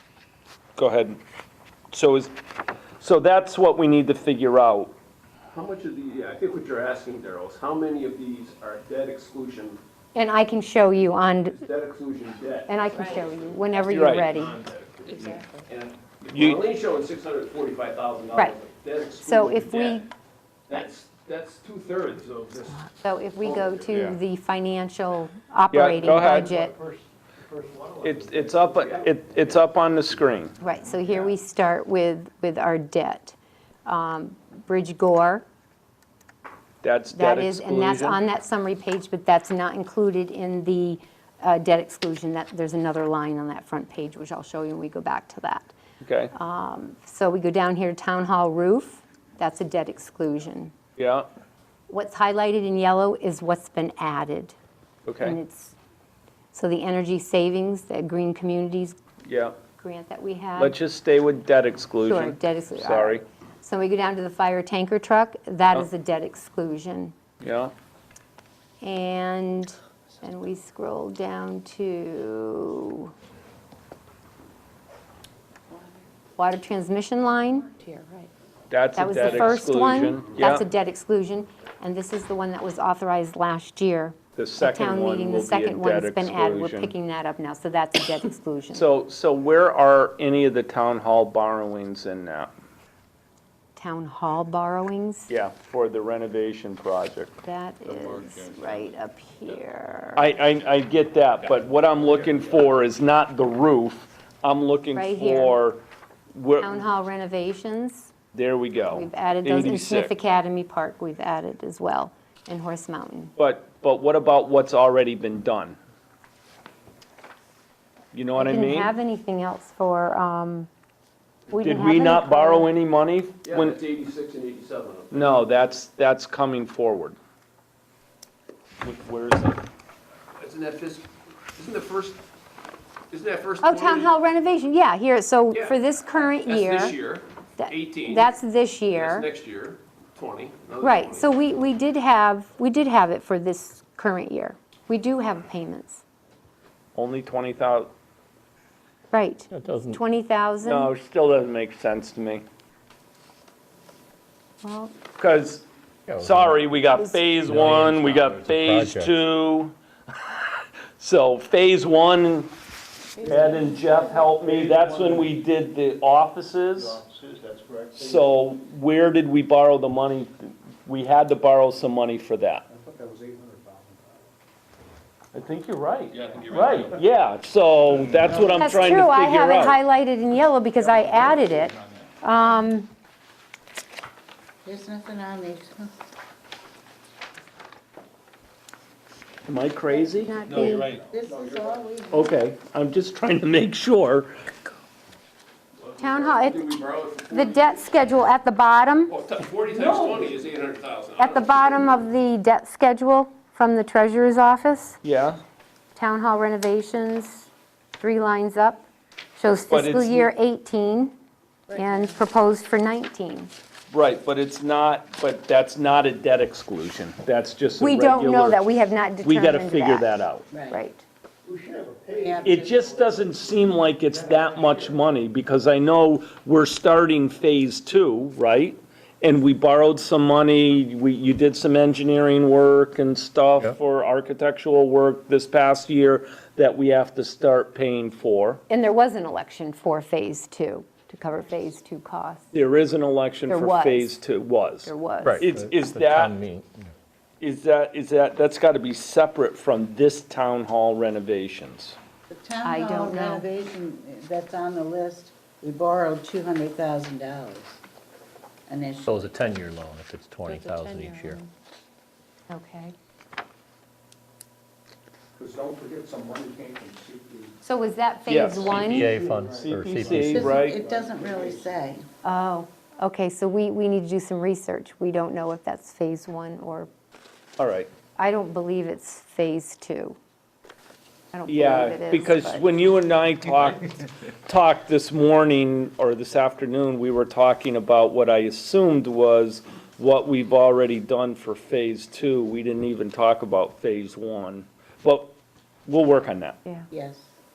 go ahead. So is, so that's what we need to figure out. How much of the, yeah, I think what you're asking, Daryl, is how many of these are debt exclusion, And I can show you on, debt exclusion debt? and I can show you whenever You're you're right. ready. Exactly. And You- we're only showing six hundred and forty-five thousand dollars Right. of debt exclusion debt. So if we- That's, that's two-thirds of this. So if we go Yeah. to the financial operating ahead. budget. It's, it's up, it, it's up on the screen. Right, so here we start with, with our debt. Um, Bridge Gore, That's debt that is, and that's on exclusion. that summary page, but that's not included in the uh, debt exclusion. That, there's another line on that front page, which I'll show you when we go back to that. Okay, uh, So we go down here, Town Hall roof, that's a debt exclusion. yeah, What's highlighted in yellow is what's been added. And okay, it's, so the energy savings, the green communities yeah. grant that we had. Let's just stay with debt exclusion. Sure, debt uh, exclusion. Sorry, So we go down to the fire tanker truck, that Oh. is a debt exclusion. yeah, And then we scroll down to water transmission line. Here, right. that's That a was the debt first exclusion. one. Yeah, That's a debt exclusion. And this is the one that was authorized last year. the at second town one meeting, will the be a second one debt that's been added. We're exclusion. picking that up now, so that's a debt exclusion. So, so where are any of the town hall borrowings in now? Town hall borrowings, Yeah, for the renovation project. that is right up here. I, I, I get that, but what I'm looking for is not the roof. I'm looking Right here. for, where- Town hall renovations, there we go. we've added those, in Smith 86. Academy Park, we've added as well, and Horse Mountain. But, but what about what's already been done? You know what I We Didn't mean? have anything else for, um, we didn't Did have we any not for- borrow any money? Yeah, when- it's eighty-six and eighty-seven of them. No, that's, that's coming forward. Wh- Where is it? Isn't that fis, isn't the first, isn't that first? Oh, town 20 hall renovation, yeah, here, so Yeah. for this current That's year. this year, that- eighteen. That's this year. That's next year, twenty. another Right, 20. so we, we did have, we did have it for this current year. We do have payments, Only 20,000? right. That doesn't, 20,000? No, it still doesn't make sense to me. Well, Because, sorry, we got phase one, we got phase project. two. So phase one, Ed and Jeff helped me, that's when we did the offices. that's correct. So where did we borrow the money? We had to borrow some money for that. I thought that was eight hundred thousand. I think you're right. Yeah, I think you're right. Right, yeah, so that's what I'm that's trying to true, I have figure out. it highlighted in yellow because I added it. Um, There's nothing on these. Am I crazy? not No, you're the- right. This is all we. Okay, I'm just trying to make sure. Town hall, I it- think we borrowed it for the debt schedule at the bottom, Well, t- 40 times 20 is 800,000. at the bottom of the debt schedule from the treasurer's office, Yeah, town hall renovations, three lines up, shows But fiscal it's- year 18 and proposed for 19. right, but it's not, but that's not a debt exclusion, that's just a We regular. don't know that, we have not We determined that. gotta figure that out. Right. We should have a page. It just doesn't seem like it's that much money, because I know we're starting phase two, right? And we borrowed some money, we, you did some engineering work and Yeah. stuff for architectural work this past year that we have to start paying for. And there was an election for Phase Two, to cover Phase Two costs. There is an election There for was. phase two, was. There was. right. Is- the- is the town that- meeting. Is that, is that, that's gotta be separate from this town hall renovations. The I town hall don't know. renovation that's on the list, we borrowed two hundred thousand dollars. And it's, So it's a 10-year loan if it's 20,000 each year. Okay. Because don't forget, some money came from E. CP. So was that Yes. Phase One? CPA funds or CPC. CPC. Doesn't- right. it doesn't really say. Oh, okay, so we, we need to do some research. We don't know if that's Phase One or, All right. I don't believe it's Phase Two. I don't believe it Yeah, is. because but- when you and I talked, talked this morning or this afternoon, we were talking about what I assumed was what we've already done for phase two. We didn't even talk about phase one, but we'll work on that. Yeah, Yes,